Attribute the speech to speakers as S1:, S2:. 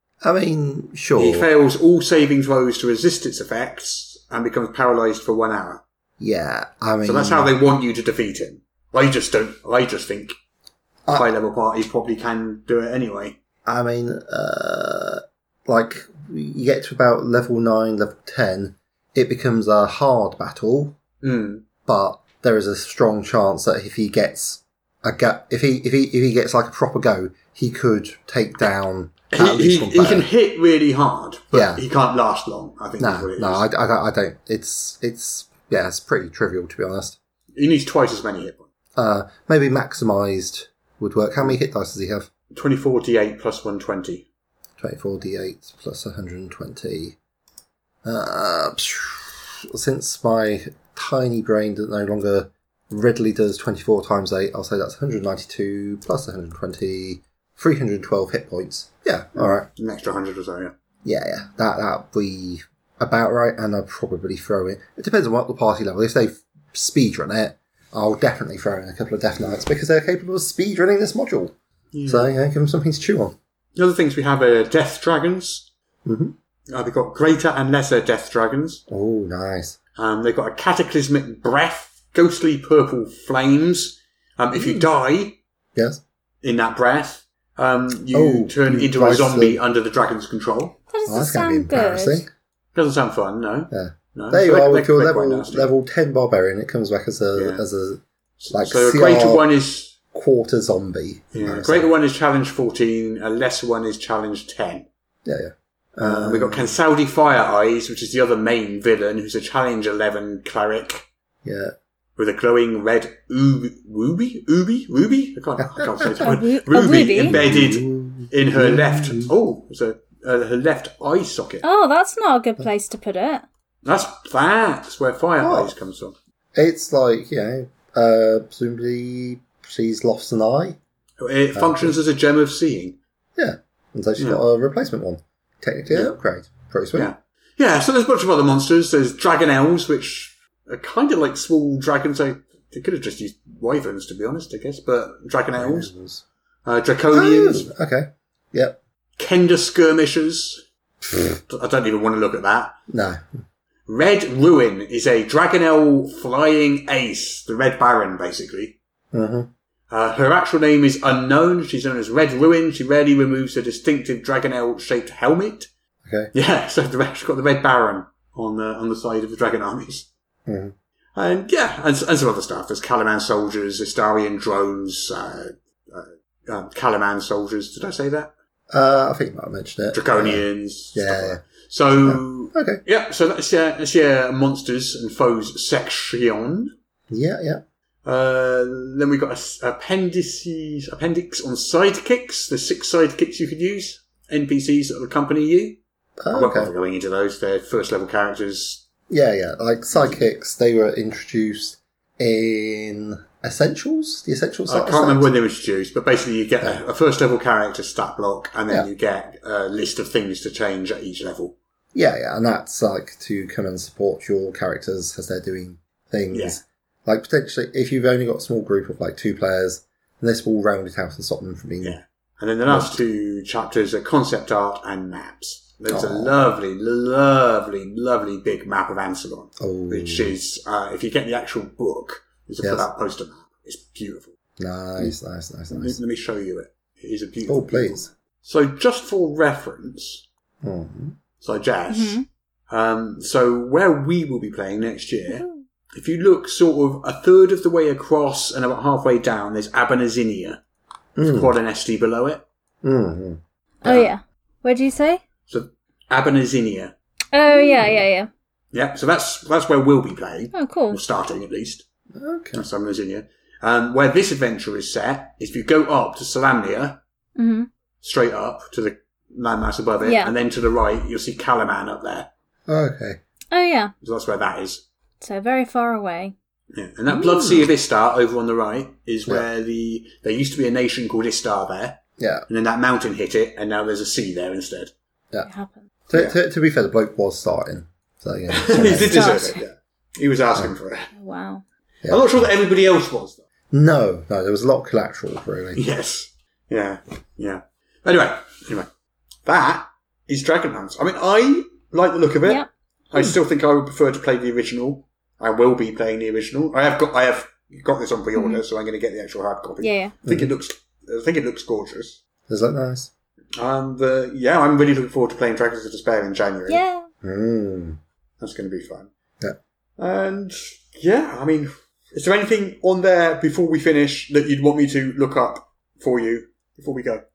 S1: I mean, sure.
S2: He fails all saving throws to resist its effects and becomes paralysed for one hour.
S1: yeah, I mean.
S2: So that's how they want you to defeat him. I just don't. I just think
S1: I-
S2: high level party probably can do it anyway.
S1: I mean, uh, like, you get to about level 9, level 10, it becomes a hard battle.
S2: Mm.
S1: but there is a strong chance that if he gets a go, if he if he if he gets like a proper go, he could take down at
S2: He, he,
S1: least one
S2: he can
S1: player.
S2: hit really hard, but
S1: Yeah.
S2: he can't last long. I think. is what
S1: No,
S2: it is.
S1: no, I, I don't, I don't. It's it's yeah, it's pretty trivial to be honest.
S2: he needs twice as many hit points.
S1: Uh, maybe maximized would work. How many hit dice does he have?
S2: 2048 plus 120.
S1: Twenty-four d8 plus one hundred and twenty. Uh, since my tiny brain that no longer readily does 24 times 8, I'll say that's 192 plus 120, 312 hit points. Yeah, alright.
S2: An extra 100 or so, yeah.
S1: Yeah, yeah, that, that'll be about right, and I'll probably throw in. It depends on what the party level. If they speedrun it, I'll definitely throw in a couple of Death Knights because they're capable of speedrunning this module. So, yeah, give them something to chew on.
S2: The other things we have are death dragons.
S1: Mhm.
S2: Uh, we've got greater and lesser death dragons.
S1: Oh, nice.
S2: Um, they've got a cataclysmic breath, ghostly purple flames. Um, if you
S1: Hmm.
S2: die
S1: Yes.
S2: in that breath, um, you
S1: Oh,
S2: turn
S1: you
S2: into a
S1: die
S2: zombie
S1: slowly.
S2: under the dragon's control.
S3: That doesn't
S1: Well, Oh, that's going to be
S3: sound good.
S1: embarrassing.
S2: Doesn't sound fun, no.
S1: Yeah.
S2: no.
S1: There you
S2: So they-
S1: are
S2: they-
S1: with your
S2: they're quite
S1: level
S2: nasty.
S1: level ten barbarian. It comes back as a
S2: Yeah.
S1: as a like
S2: so a
S1: CR
S2: greater one is
S1: quarter zombie.
S2: yeah, a
S1: Nice.
S2: greater one is challenge fourteen, a lesser one is challenge ten.
S1: Yeah, Um, yeah.
S2: Uh, we've got Kansaldi Fire Eyes, which is the other main villain, who's a Challenge 11 cleric
S1: yeah.
S2: with a glowing red oob- ruby, ruby, ruby. I can't, I can't say the
S3: A
S2: word.
S3: ru- a ruby?
S2: Ruby embedded in
S1: Mm.
S2: her left. Oh, so uh, her left eye socket.
S3: Oh, that's not a good place to put it.
S2: That's that's where Fire
S1: Oh.
S2: Eyes comes from.
S1: It's like you know, uh, presumably she's lost an eye.
S2: It functions as a gem of seeing.
S1: Yeah, and so she's
S2: Yeah.
S1: got a replacement one. Technically, an
S2: Yeah.
S1: upgrade. Pretty sweet.
S2: Yeah, yeah. So there's a bunch of other monsters. There's dragon elves, which are kind of like small dragons. I, they could have just used wyverns, to be honest. I guess, but dragon elves, uh, draconians,
S1: Oh, okay. Yep.
S2: Kender skirmishers. I don't even want to look at that.
S1: No.
S2: Red Ruin is a Dragonel flying ace, the Red Baron, basically.
S1: Mhm.
S2: Uh, her actual name is unknown. She's known as Red Ruin. She rarely removes her distinctive Dragonel shaped helmet.
S1: Okay.
S2: Yeah, so the she's got the Red Baron on the on the side of the Dragon armies.
S1: Mhm.
S2: And yeah, and, and some other stuff. There's Calaman soldiers, Istarian drones, uh, uh, uh, Calaman soldiers. Did I say that?
S1: Uh, I think you might have mentioned it.
S2: Draconians.
S1: Yeah.
S2: stuff like that. So
S1: Okay.
S2: yeah, so that's yeah, that's yeah, monsters and foes section.
S1: Yeah, yeah.
S2: Uh, then we got a s- appendices, appendix on sidekicks. There's six sidekicks you could use. NPCs that will accompany you. I
S1: Oh,
S2: won't bother
S1: okay.
S2: going into those. They're first level characters.
S1: Yeah, yeah. Like sidekicks, they were introduced in Essentials, the Essentials.
S2: I
S1: set,
S2: can't
S1: is
S2: remember
S1: that?
S2: when they were introduced, but basically you get a, a first level character stat block, and then
S1: Yeah.
S2: you get a list of things to change at each level.
S1: Yeah, yeah, and that's like to come and support your characters as they're doing things.
S2: Yeah.
S1: Like potentially, if you've only got a small group of like two players, then this will round it out and stop them from being.
S2: Yeah. And then the last two chapters are concept art and maps. There's a
S1: Aw.
S2: lovely, lovely, lovely big map of Ancelon,
S1: Oh.
S2: which is, uh, if you get the actual book, there's a
S1: Yes.
S2: full-out poster map. It's beautiful.
S1: Nice, nice, nice,
S2: Let me,
S1: nice.
S2: let me show you it. It is a beautiful.
S1: Oh, please.
S2: So just for reference,
S1: Hmm.
S2: so Jazz, um, so where we will be playing next year, if you look sort of a third of the way across and about halfway down, there's Abanazinia,
S1: Mm.
S2: quad and SD below it.
S1: Mm.
S3: Oh yeah. What do you say?
S2: So Abanazinia.
S3: Oh yeah, yeah, yeah.
S2: Yeah, so that's that's where we'll be playing,
S3: Oh cool.
S2: or starting at least.
S1: Okay.
S2: That's Abanazinia. Um, where this adventure is set, if you go up to Salamnia,
S3: Mm-hmm.
S2: straight up to the landmass above it,
S3: Yeah.
S2: and then to the right, you'll see Calaman up there.
S1: Okay.
S3: Oh yeah.
S2: So that's where that is.
S3: So very far away.
S2: Yeah. And that Blood Sea of Istar over on the right is where the there used to be a nation called Istar there,
S1: Yeah.
S2: and then that mountain hit it, and now there's a sea there instead.
S3: It happened.
S1: To,
S2: Yeah.
S1: to, to be fair, the bloke was starting. So yeah.
S2: he did deserve
S3: Stars.
S2: it. Yeah. He was asking for it.
S3: Oh, wow.
S1: Yeah.
S2: I'm not sure that everybody else was though.
S1: no, no, there was a lot of collateral really.
S2: Yes. Yeah. Yeah. Anyway, anyway, that is Dragonlance. I mean, I like the look of it.
S3: Yep.
S2: I still think I would prefer to play the original. I will be playing the original. I have got I have got this on pre-order, so I'm going to get the actual hard copy.
S3: Mm-hmm. Yeah, yeah.
S2: I think it looks. I think it looks gorgeous.
S1: Does that nice?
S2: And uh, yeah, I'm really looking forward to playing Dragons of Despair in January.
S3: Yeah.
S1: Mm.
S2: That's going to be fun.
S1: Yeah.
S2: And yeah, I mean, is there anything on there before we finish that you'd want me to look up for you before we go?